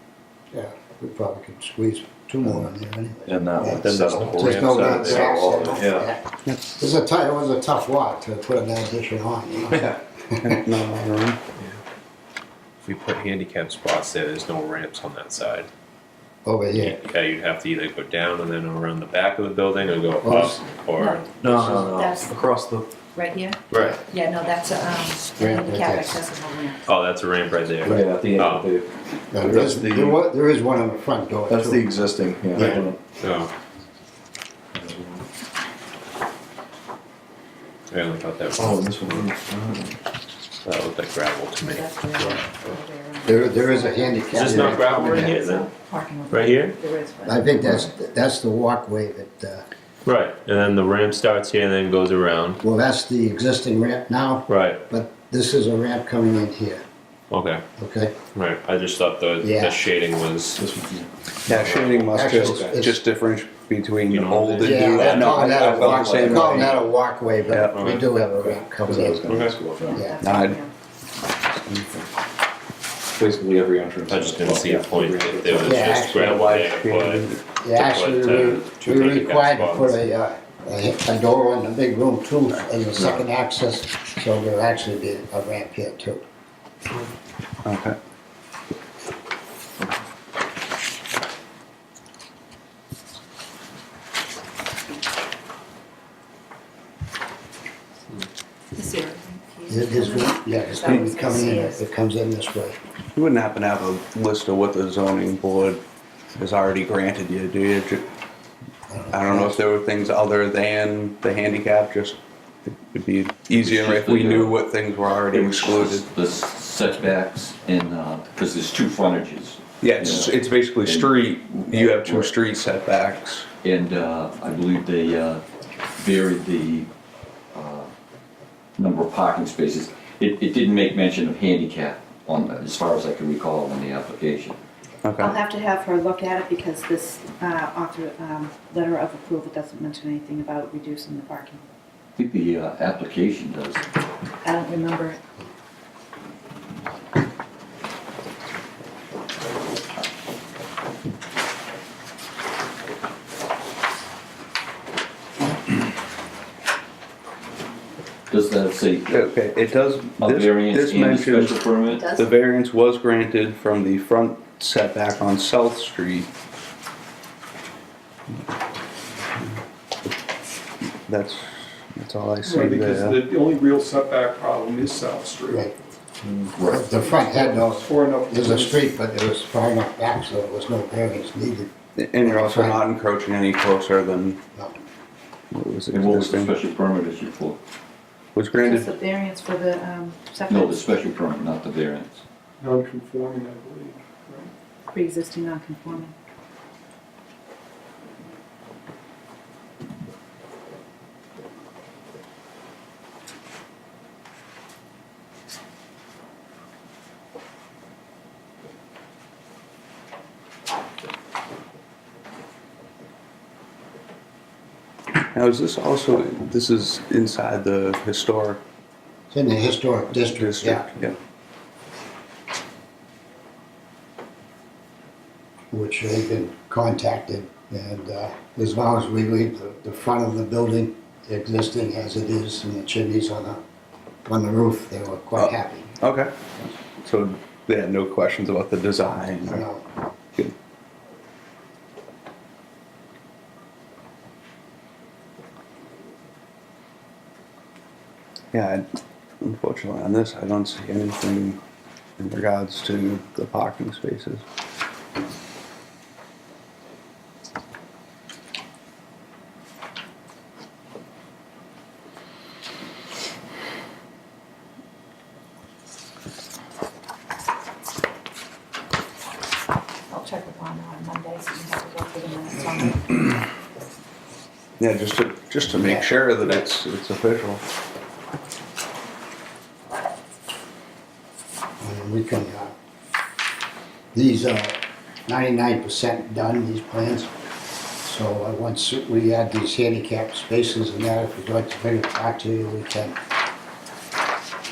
Yeah, we probably could squeeze two more in there anyway. And that Yeah. would Then set there's a no- whole There's no ramp downstairs. set all over, yeah. This is a tight, it was a tough lot to put an addition on, you know? Not on our own. If we put handicap spots there, there's no ramps on that side. over here. Yeah, you'd have to either go down and then around the back of the building or go Well, up or. No, no, no, That's- across the, Right here? Right. Yeah, no, that's a, um, Ramp, handicap okay. accessible ramp. Oh, that's a ramp right there. Oh, yeah, at the end of the, Now, There That's is, the- there wa- there is one on the front door that's the too. existing, yeah. Yeah. Oh, I only thought that Oh, was, this one. that looked like gravel to me. That's where- where- There, there is a handicap. Is this not gravel right here That's then? a Parking lot. Right here? There is one. I think that's, that's the walkway that, uh, Right, and then the ramp starts here and then goes around. well, that's the existing ramp now, Right, but this is a ramp coming in here, okay, okay? right. I just thought the, Yeah. the shading was, This one, Yeah, shading must Actually, just, it's- just differentiate between You know, old and new. Yeah, I I'm know, I calling that a felt the walkway, same I'm calling way. that a walkway, but Yeah. we do have a ramp coming because I was in. gonna ask about that. Yeah, That's- I'd- yeah. Basically every entrance. I just didn't see a point if there was Yeah, just actually, gravel there, Yeah. but. Yeah, actually, we, To put, uh, we two were handicap required to put spots. a, uh, a, a door in the big room too, as a second access, so there'll actually be a ramp here too. Okay. Is there? There- There's, one- yeah, there's gonna be coming in, if it comes in this way. You wouldn't happen to have a list of what the zoning board has already granted you, do you? Ju- I don't know if there were things other than the handicap, just, it'd be easier if we knew what things were already It was excluded. The setbacks in, uh, because there's two frontages. Yeah, it's, it's basically street, you have two Right. street setbacks. And, uh, I believe they, uh, varied the, uh, number of parking spaces. It, it didn't make mention of handicap on, as far as I can recall on the application. I'll Okay, have to have her look at it because this, uh, author, um, letter of approval doesn't mention anything about reducing the parking. I think the, uh, application does. I don't remember. it. Does that say okay, it does, a this, variance this and a mentions, special permit? Does the variance was granted from the front setback on South Street. That's, that's all I see Right, there. because the only real setback problem is South Street. Right, Right. the front had no, Far enough. there's a street, but it was far enough back, so there was no variance needed. And you're also not encroaching any closer than No. what was And what was the existing. special permit issued for? Was Just granted, the variance for the, um, No, the setbacks, special permit, not the variance. Non-conforming, I believe, right? pre-existing non-conforming. now is this also, this is inside the historic It's in the historic district, yeah, district? Yeah. which they've been contacted. And uh, as long as we leave the, the front of the building existing as it is and the chimneys on the, on the roof, they were Oh. quite happy. Okay. So they had no questions about the design? You know, Good. Yeah, I- unfortunately on this, I don't see anything in regards to the parking spaces. I'll check with Lana on Monday, so you have to go through the minutes on it. Yeah, just to, just to Yeah. make sure that it's, it's official. And we can, uh, these are ninety-nine percent done, these plans. So uh, once we add these handicap spaces and that, if you'd like to bring it back to you, we can.